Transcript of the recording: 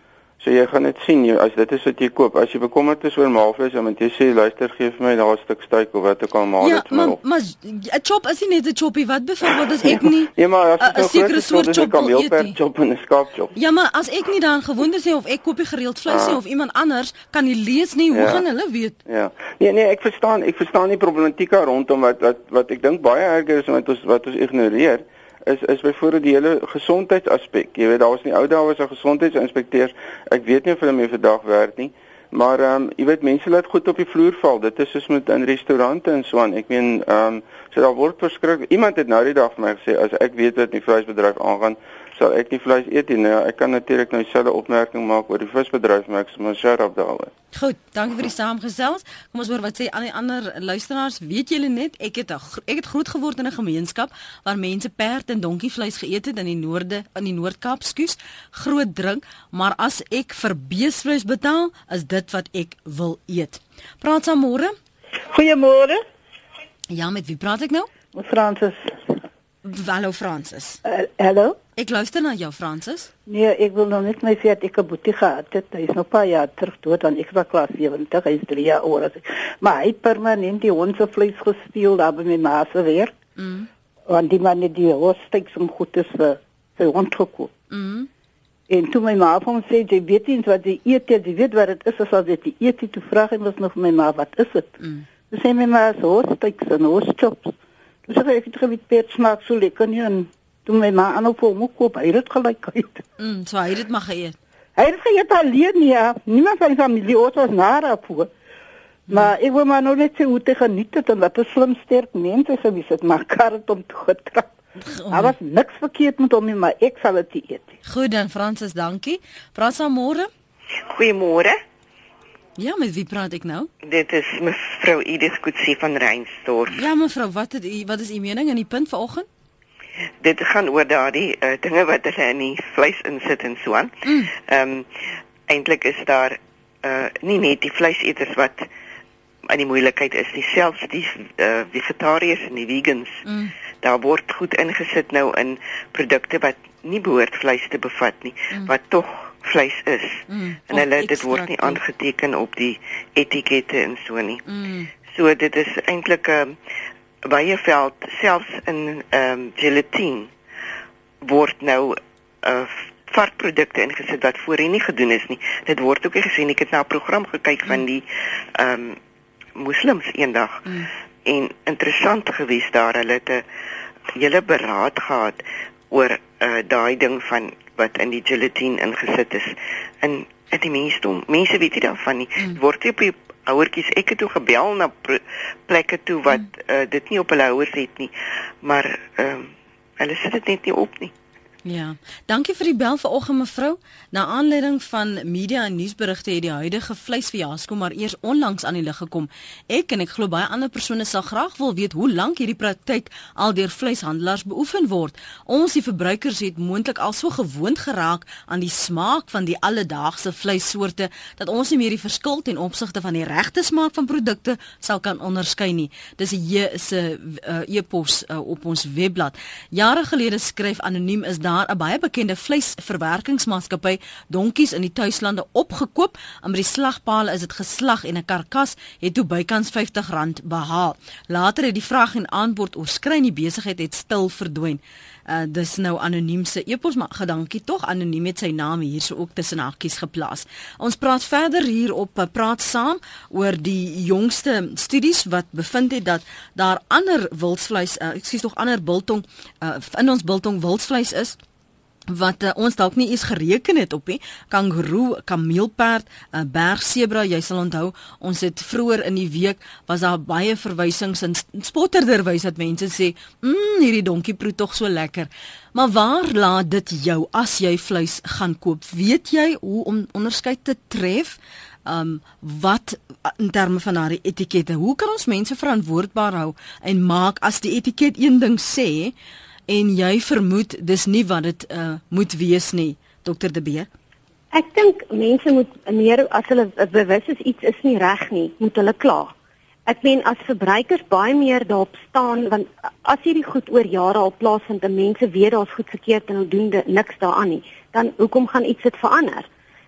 So jy gaan dit sien jy, as dit is wat jy koop. As jy bekommerd is oor maalvleis, dan moet jy sê luister, gee vir my daar 'n stuk steak of wat ook al maal dit vir my. Ja, maar 'n chop is nie net 'n choppie wat byvoorbeeld as ek nie Ja, maar as jy 'n sekere soort chop wil eet, chop en 'n skaap chop. Ja, maar as ek nie dan gewoond is of ek koop die gereeld vleis nie of iemand anders kan nie lees nie, hoe ja. gaan hulle weet? Ja. Nee, nee, ek verstaan, ek verstaan die problematiek rondom wat wat wat ek dink baie erger is wat ons wat ons ignoreer is is byvoorbeeld die hele gesondheidsaspek. Jy weet daar was nie ou dae was 'n gesondheidsinspekteurs. Ek weet nie of hulle meer vandag werk nie. Maar ehm um, jy weet mense laat goed op die vloer val. Dit is soos met in restaurante en so aan. Ek meen ehm um, so daar word verskrik. Iemand het nou die dag vir my gesê as ek weet wat in die vleisbedryf aangaan, sal ek nie vleis eet nie. Nou, ek kan natuurlik nou dieselfde opmerking maak oor die visbedryf, maar ek sê maar shout out daaroor. Goed, dankie vir die saamgesels. Kom ons hoor wat sê al die ander luisteraars. Weet julle net, ek het ek het groot geword in 'n gemeenskap waar mense perd en donkie vleis geëet het in die noorde in die Noord-Kaap, skus, groot drink, maar as ek vir beesvleis betaal, is dit wat ek wil eet. Praat saam môre. Goeiemôre. Ja, met wie praat ek nou? Met Francis. Hallo Francis. Uh, hallo. Ek luister na jou Francis. Nee, ek wil nog net my sê ek 'n boetie gehad het. Hy is nog paar jaar terug dood aan ek was klas 70, hy is 3 jaar ouer. Maar hy het permanent die honde vleis gesteel daar by my ma se werk. Mm. Want die man het die hoofstuk som goed is vir vir hond gekoop. Mm. En toe my ma hom sê jy weet nie wat jy eet, jy weet wat dit is as jy dit eet, toe vra hy mos nog my ma wat is dit? Mm. Sy sê my ma so hoofstuk se hoofstops. Dus ek het geweet pet smaak so lekker nie en toe my ma aan op hom koop, hy het gelyk uit. Mm, so hy het maar geëet. Hy het geëet alleen ja. Niemand van die familie ooit was na daarvoor. Maar ek wil maar nog net sê hoe te geniet het en wat 'n slim sterk mense gewees het, maar kar het hom toe getrap. Daar was niks verkeerd met hom nie, maar ek sal dit eet. Goed dan Fransis, dankie. Praat saam môre. Goeiemôre. Ja, met wie praat ek nou? Dit is mevrou Edith Kutsie van Reinsdorp. Ja mevrou, wat het u wat is u mening in die punt vanoggend? Dit gaan oor daardie uh, dinge wat hulle in die vleis insit en so aan. Mm. Ehm um, eintlik is daar uh nie net die vleiseters wat in die moeilikheid is nie, selfs die uh vegetariërs en die vegans. Mm. Daar word goed ingesit nou in produkte wat nie behoort vleis te bevat nie, Mm. wat tog vleis is. Mm. En hulle dit word nie aangeteken op die etikette en so nie. Mm. So dit is eintlik 'n um, baie veld selfs in ehm um, gelatine word nou 'n uh, varkprodukte ingesit wat voorheen nie gedoen is nie. Dit word ook gesien ek het na 'n program gekyk van die ehm um, moslems eendag Mm. en interessant gewees daar hulle het 'n hele beraad gehad oor uh, daai ding van wat in die gelatine ingesit is. En in die mense mense weet nie daarvan nie. Mm. Word nie op die ouertjies ek het toe gebel na plekke toe wat uh, dit nie op hulle houers het nie. Maar ehm um, hulle sit dit net nie op nie. Ja. Dankie vir die bel vanoggend mevrou. Na aanleiding van media en nuusberigte het die huidige vleisfiasco maar eers onlangs aan die lig gekom. Ek en ek glo baie ander persone sal graag wil weet hoe lank hierdie praktyk al deur vleishandelaars beoefen word. Ons die verbruikers het moontlik al so gewoond geraak aan die smaak van die alledaagse vleissoorte dat ons nie meer die verskil ten opsigte van die regte smaak van produkte sal kan onderskei nie. Dis 'n J se uh, e-pos uh, op ons webblad. Jare gelede skryf anoniem is daar 'n baie bekende vleisverwerkingsmaatskappy donkies in die tuislande opgekoop en by die slagpale is dit geslag en 'n karkas het toe bykans R50 behaal. Later het die vraag en aanbod oorskry en die besigheid het stil verdwyn. Uh dis nou anoniem se e-pos maar gedankie tog anoniem het sy naam hierso ook tussen hakkies geplaas. Ons praat verder hier op uh, praat saam oor die jongste studies wat bevind het dat daar ander wildsvleis uh, ek sê tog ander biltong uh, in ons biltong wildsvleis is wat uh, ons dalk nie eens gereken het op nie. Kangaroo, kameelperd, 'n uh, bergsebra, jy sal onthou, ons het vroeër in die week was daar baie verwysings en spotterderwys dat mense sê, "Mmm, hierdie donkie proe tog so lekker." Maar waar laat dit jou as jy vleis gaan koop? Weet jy hoe om onderskeid te tref? Um wat in terme van daardie etikette, hoe kan ons mense verantwoordbaar hou en maak as die etiket een ding sê en jy vermoed dis nie wat dit uh, moet wees nie dokter De Beer Ek dink mense moet meer as hulle bewus is iets is nie reg nie, moet hulle kla. Ek meen as verbruikers baie meer daarop staan want as hierdie goed oor jare al plaasvind en mense weet daar's goed verkeerd en hulle doen dit niks daaraan nie, dan hoekom gaan iets dit verander?